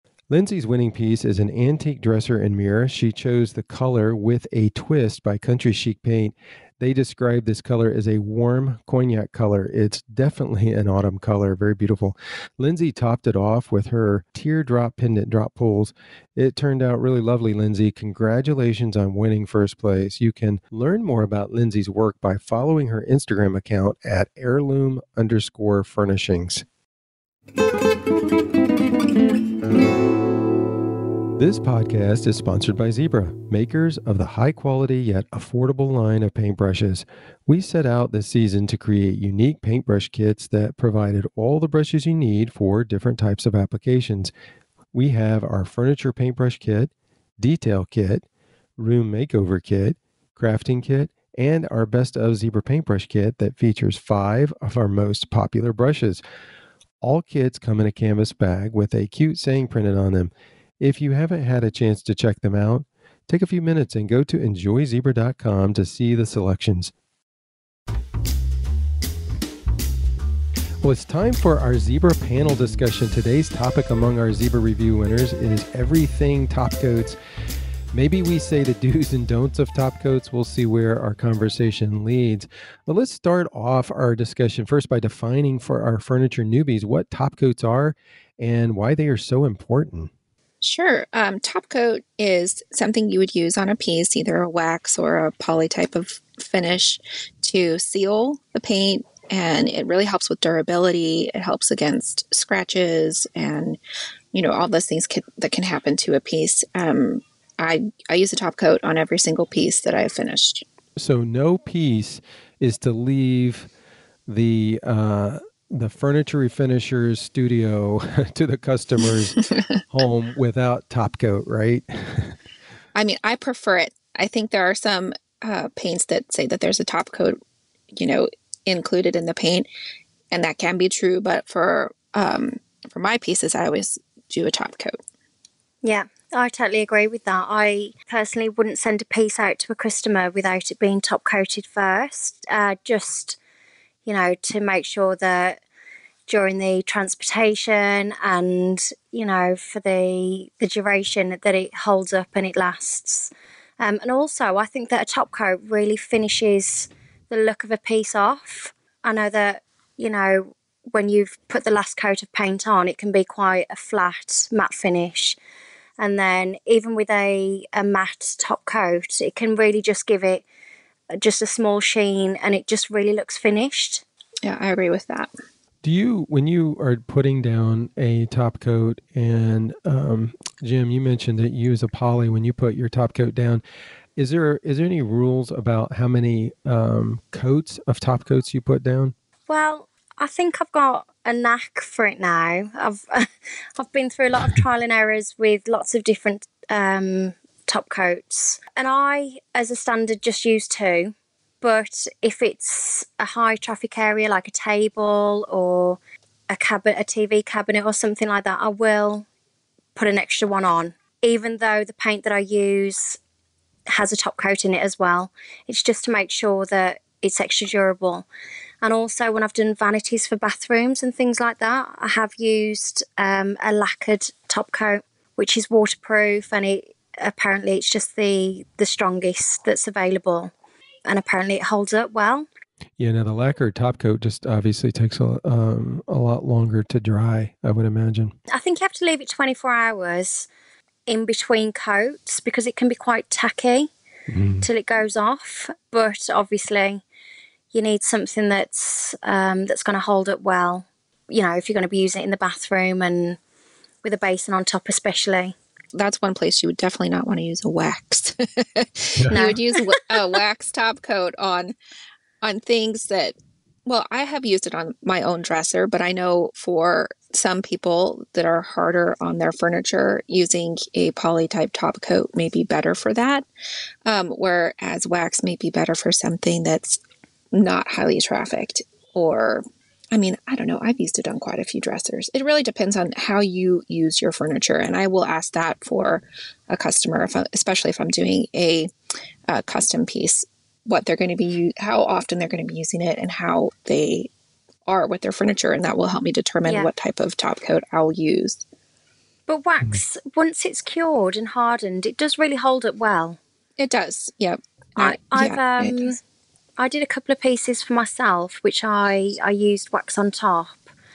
Lindsay's winning piece is an antique dresser and mirror. She chose the color with a twist by Country Chic Paint. They describe this color as a warm cognac color. It's definitely an autumn color, very beautiful. Lindsay topped it off with her teardrop pendant drop pulls. It turned out really lovely, Lindsay. Congratulations on winning first place. You can learn more about Lindsay's work by following her Instagram account at heirloom underscore furnishings. This podcast is sponsored by Zibra, makers of the high quality yet affordable line of paintbrushes. We set out this season to create unique paintbrush kits that provided all the brushes you need for different types of applications. We have our furniture paintbrush kit, detail kit, room makeover kit, crafting kit, and our best of Zibra paintbrush kit that features five of our most popular brushes. All kits come in a canvas bag with a cute saying printed on them. If you haven't had a chance to check them out, take a few minutes and go to enjoyzibra.com to see the selections. Well, it's time for our Zibra panel discussion. Today's topic among our Zibra review winners is everything top coats. Maybe we say the do's and don'ts of top coats. We'll see where our conversation leads. But let's start off our discussion first by defining for our furniture newbies what top coats are and why they are so important. Sure. Um, top coat is something you would use on a piece, either a wax or a poly type of finish, to seal the paint. And it really helps with durability. It helps against scratches and, you know, all those things can, that can happen to a piece. Um, I, I use a top coat on every single piece that I've finished. So no piece is to leave the uh, the furniture refinisher's studio to the customer's home without top coat, right? I mean, I prefer it. I think there are some uh, paints that say that there's a top coat, you know, included in the paint, and that can be true. But for um, for my pieces, I always do a top coat. Yeah, I totally agree with that. I personally wouldn't send a piece out to a customer without it being top coated first. Uh, just you know, to make sure that during the transportation and you know for the the duration that it holds up and it lasts. Um, and also i think that a top coat really finishes the look of a piece off. I know that you know when you've put the last coat of paint on it can be quite a flat matte finish. And then even with a, a matte top coat it can really just give it just a small sheen and it just really looks finished yeah, I agree with that. Do you, when you are putting down a top coat, and um, Jim, you mentioned that you use a poly when you put your top coat down. Is there is there any rules about how many um, coats of top coats you put down? Well, I think I've got a knack for it now. I've I've been through a lot of trial and errors with lots of different um, top coats, and I, as a standard, just use two. But if it's a high traffic area like a table or a cabinet, a TV cabinet or something like that, I will put an extra one on, even though the paint that I use has a top coat in it as well. It's just to make sure that it's extra durable. And also, when I've done vanities for bathrooms and things like that, I have used um, a lacquered top coat, which is waterproof, and it apparently it's just the the strongest that's available, and apparently it holds up well. Yeah, now the lacquer top coat just obviously takes a um, a lot longer to dry. I would imagine. I think you have to leave it 24 hours in between coats because it can be quite tacky mm. till it goes off. But obviously, you need something that's um, that's going to hold up well. You know, if you're going to be using it in the bathroom and with a basin on top, especially. That's one place you would definitely not want to use a wax. you would use a wax top coat on on things that well, I have used it on my own dresser, but I know for some people that are harder on their furniture, using a poly type top coat may be better for that. Um, whereas wax may be better for something that's not highly trafficked or I mean, I don't know. I've used it on quite a few dressers. It really depends on how you use your furniture, and I will ask that for a customer, if I, especially if I'm doing a, a custom piece what they're going to be, how often they're going to be using it, and how they are with their furniture, and that will help me determine yeah. what type of top coat I'll use. But wax, once it's cured and hardened, it does really hold up well. It does. Yep. I, I've yeah, um, I did a couple of pieces for myself, which I I used wax on top,